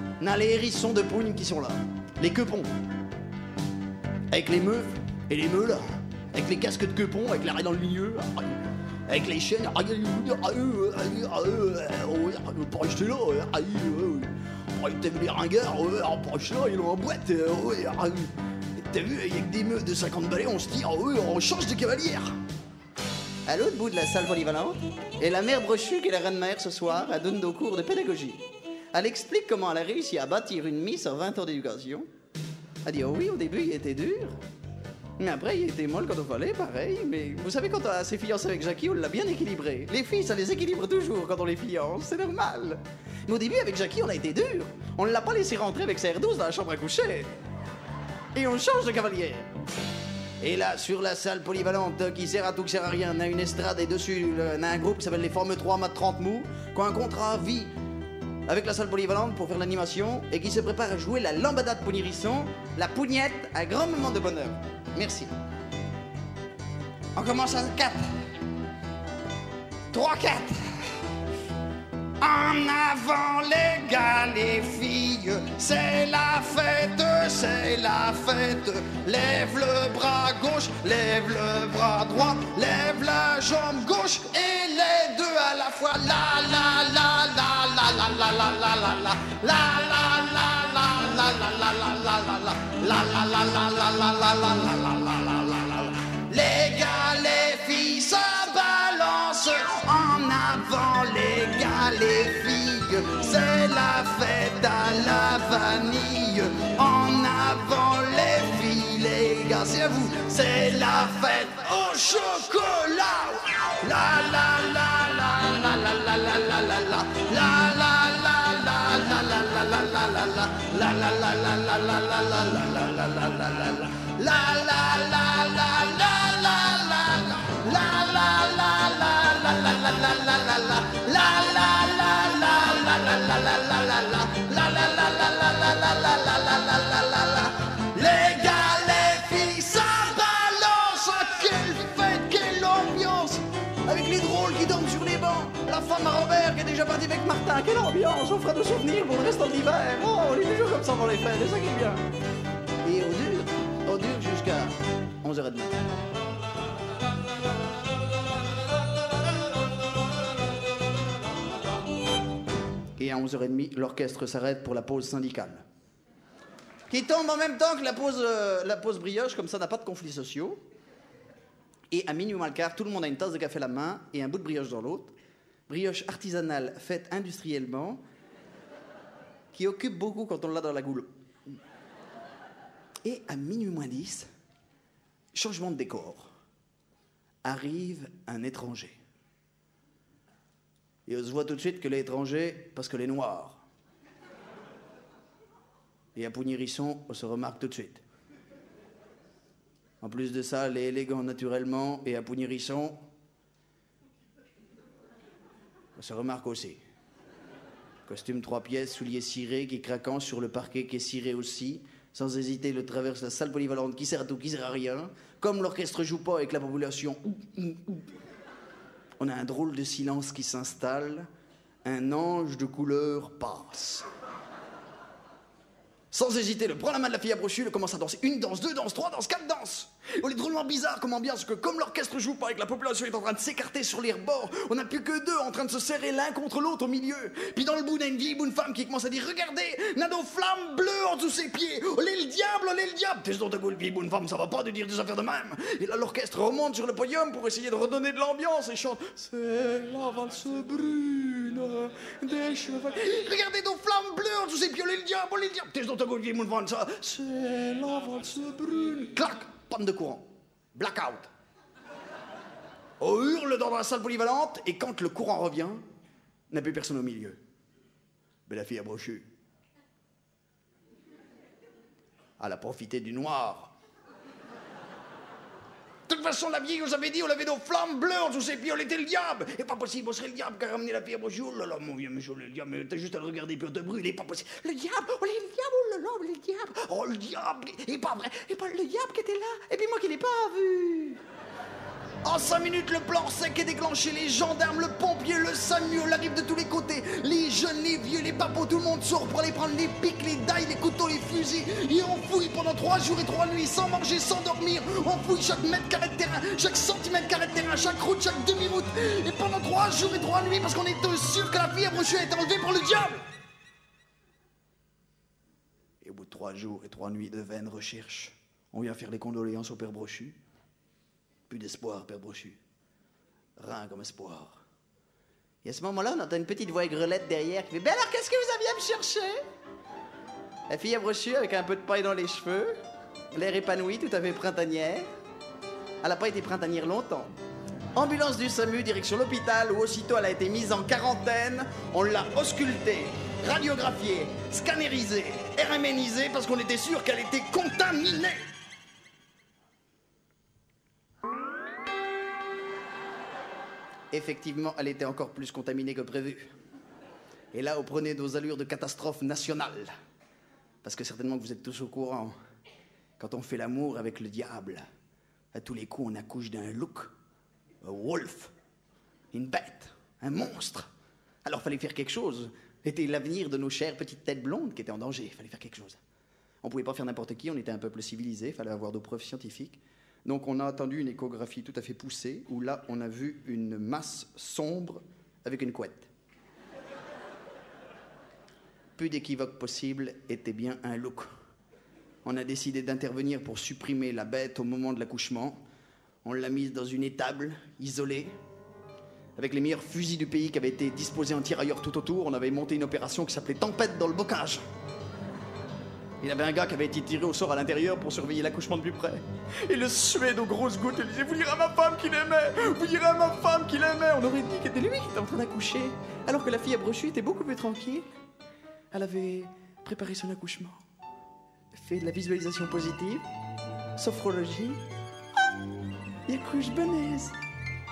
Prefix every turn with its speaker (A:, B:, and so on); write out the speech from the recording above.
A: on a les hérissons de pougne qui sont là. Les quepons. Avec les meufs et les meules. Avec les casques de quepons, avec l'arrêt dans le milieu. Avec les chaînes. Pas acheter là. T'as vu les ringards Pas acheter là, ils ont en boîte. T'as vu, il y a que des meufs de 50 balais, on se dit, on change de cavalière. À l'autre bout de la salle polyvalente, et la mère Brochu, qui est la reine mère ce soir, elle donne nos cours de pédagogie. Elle explique comment elle a réussi à bâtir une miss en 20 ans d'éducation. Elle dit, oh oui, au début, il était dur. Mais après, il était molle quand on fallait, pareil. Mais vous savez, quand on s'est fiancé avec Jackie, on l'a bien équilibré. Les filles, ça les équilibre toujours quand on les fiance, c'est normal. Mais au début, avec Jackie, on a été dur. On ne l'a pas laissé rentrer avec sa R12 dans la chambre à coucher. Et on change de cavalière. Et là, sur la salle polyvalente qui sert à tout, qui sert à rien, on a une estrade et dessus, on a un groupe qui s'appelle les Formes 3 Mat 30 Mou, qui a un contrat à vie avec la salle polyvalente pour faire l'animation et qui se prépare à jouer la lambada de Pounirisson, la pougnette, un grand moment de bonheur. Merci. On commence à 4. 3, 4. En avant les gars, les filles, c'est la fête, c'est la fête. Lève le bras gauche, lève le bras droit, lève la jambe gauche et les deux à la fois. La la la la la la la la la la la la la la la la la les filles. C'est la fête à la vanille. En avant les filles, les gars, c'est à vous. C'est la fête au chocolat. La la la la la la la la la la la la la la la la la les gars, les filles, ça balance Quelle fête, quelle ambiance Avec les drôles qui dorment sur les bancs La femme à Robert qui est déjà partie avec Martin Quelle ambiance On fera de souvenirs pour le restant de l'hiver Oh, on est toujours comme ça dans les fêtes, c'est ça qui est bien Et on dure, on dure jusqu'à 11h30 Et à 11h30, l'orchestre s'arrête pour la pause syndicale. Qui tombe en même temps que la pause, euh, brioche, comme ça n'a pas de conflits sociaux. Et à minuit moins le quart, tout le monde a une tasse de café à la main et un bout de brioche dans l'autre. Brioche artisanale faite industriellement, qui occupe beaucoup quand on l'a dans la goule. Et à minuit moins 10, changement de décor. Arrive un étranger. Et on se voit tout de suite que l'étranger, parce que les noirs. Et à Pougnirisson, on se remarque tout de suite. En plus de ça, les élégants naturellement, et à Pougnirisson, on se remarque aussi. Costume trois pièces, souliers cirés qui craquant sur le parquet qui est ciré aussi. Sans hésiter, le traverse la salle polyvalente qui sert à tout, qui sert à rien. Comme l'orchestre joue pas avec la population, on a un drôle de silence qui s'installe. Un ange de couleur passe. Sans hésiter, le prend la main de la fille à brochu, le commence à danser. Une danse, deux danses, trois danses, quatre danses. On est drôlement bizarre comme ambiance que comme l'orchestre joue pas et que la population est en train de s'écarter sur les rebords, on n'a plus que deux en train de se serrer l'un contre l'autre au milieu. Puis dans le bout, on a une vieille bonne femme qui commence à dire Regardez, on a nos flammes bleues en dessous ses pieds. Olé le diable, olé le diable. T'es dans ta gueule, bonne femme, ça va pas de dire des affaires de même. Et là, l'orchestre remonte sur le podium pour essayer de redonner de l'ambiance et chante C'est la valse brune des cheveux. Regardez nos flammes bleues en dessous ses pieds, olé le diable, olé le diable. T'es dans ta gueule, vieille bonne femme, ça. C'est la valse brune. Clac, panne de courant. Blackout. On hurle dans la salle polyvalente et quand le courant revient, n'a plus personne au milieu. Mais la fille a brochu. Elle a profité du noir. Toute façon, la vieille nous avait dit, on avait nos flammes bleues en dessous ses pieds, on était le diable. Et pas possible, on serait le diable qui a ramené la brochu. Oh là là, mon vieux le diable, t'as juste à le regarder puis on te brûle, et pas possible. Le diable, oh le diable, oh là, le diable. Oh le diable, et pas vrai, et pas le diable qui était là, et puis moi qui l'ai pas vu. En cinq minutes, le plan sec est déclenché. Les gendarmes, le pompier, le SAMU, on arrive de tous les côtés. Les jeunes, les vieux, les papos, tout le monde sort pour aller prendre les pics, les dailles, les couteaux, les fusils. Et on fouille pendant trois jours et trois nuits, sans manger, sans dormir. On fouille chaque mètre carré de terrain, chaque centimètre carré de terrain, chaque route, chaque demi-route. Et pendant trois jours et trois nuits, parce qu'on est sûr que la fille à brochu a été enlevée par le diable. Et au bout de trois jours et trois nuits de vaines recherches, on vient faire les condoléances au père Brochu. Plus d'espoir, père Brochu. Rien comme espoir. Et à ce moment-là, on entend une petite voix aigrelette derrière qui fait Ben alors, qu'est-ce que vous aviez à me chercher? La fille à Brochu, avec un peu de paille dans les cheveux, l'air épanoui, tout à fait printanière. Elle n'a pas été printanière longtemps. Ambulance du SAMU, direction l'hôpital, où aussitôt elle a été mise en quarantaine. On l'a auscultée, radiographiée, scannérisée, RMNisée, parce qu'on était sûr qu'elle était contaminée. Effectivement, elle était encore plus contaminée que prévu. Et là, vous prenez nos allures de catastrophe nationale. Parce que certainement que vous êtes tous au courant. Quand on fait l'amour avec le diable, à tous les coups, on accouche d'un look, un wolf, une bête, un monstre. Alors, fallait faire quelque chose. C'était l'avenir de nos chères petites têtes blondes qui étaient en danger. Fallait faire quelque chose. On pouvait pas faire n'importe qui, on était un peuple civilisé, il fallait avoir des preuves scientifiques. Donc on a attendu une échographie tout à fait poussée, où là on a vu une masse sombre avec une couette. Plus d'équivoque possible, était bien un look. On a décidé d'intervenir pour supprimer la bête au moment de l'accouchement. On l'a mise dans une étable, isolée, Avec les meilleurs fusils du pays qui avaient été disposés en tirailleurs tout autour, on avait monté une opération qui s'appelait Tempête dans le bocage. Il avait un gars qui avait été tiré au sort à l'intérieur pour surveiller l'accouchement de plus près. Et le suède aux grosses gouttes, il disait Vous direz à ma femme qu'il aimait Vous direz à ma femme qu'il aimait On aurait dit que c'était lui qui était en train d'accoucher. Alors que la fille à brochu était beaucoup plus tranquille. Elle avait préparé son accouchement, fait de la visualisation positive, sophrologie, et accouche benaise.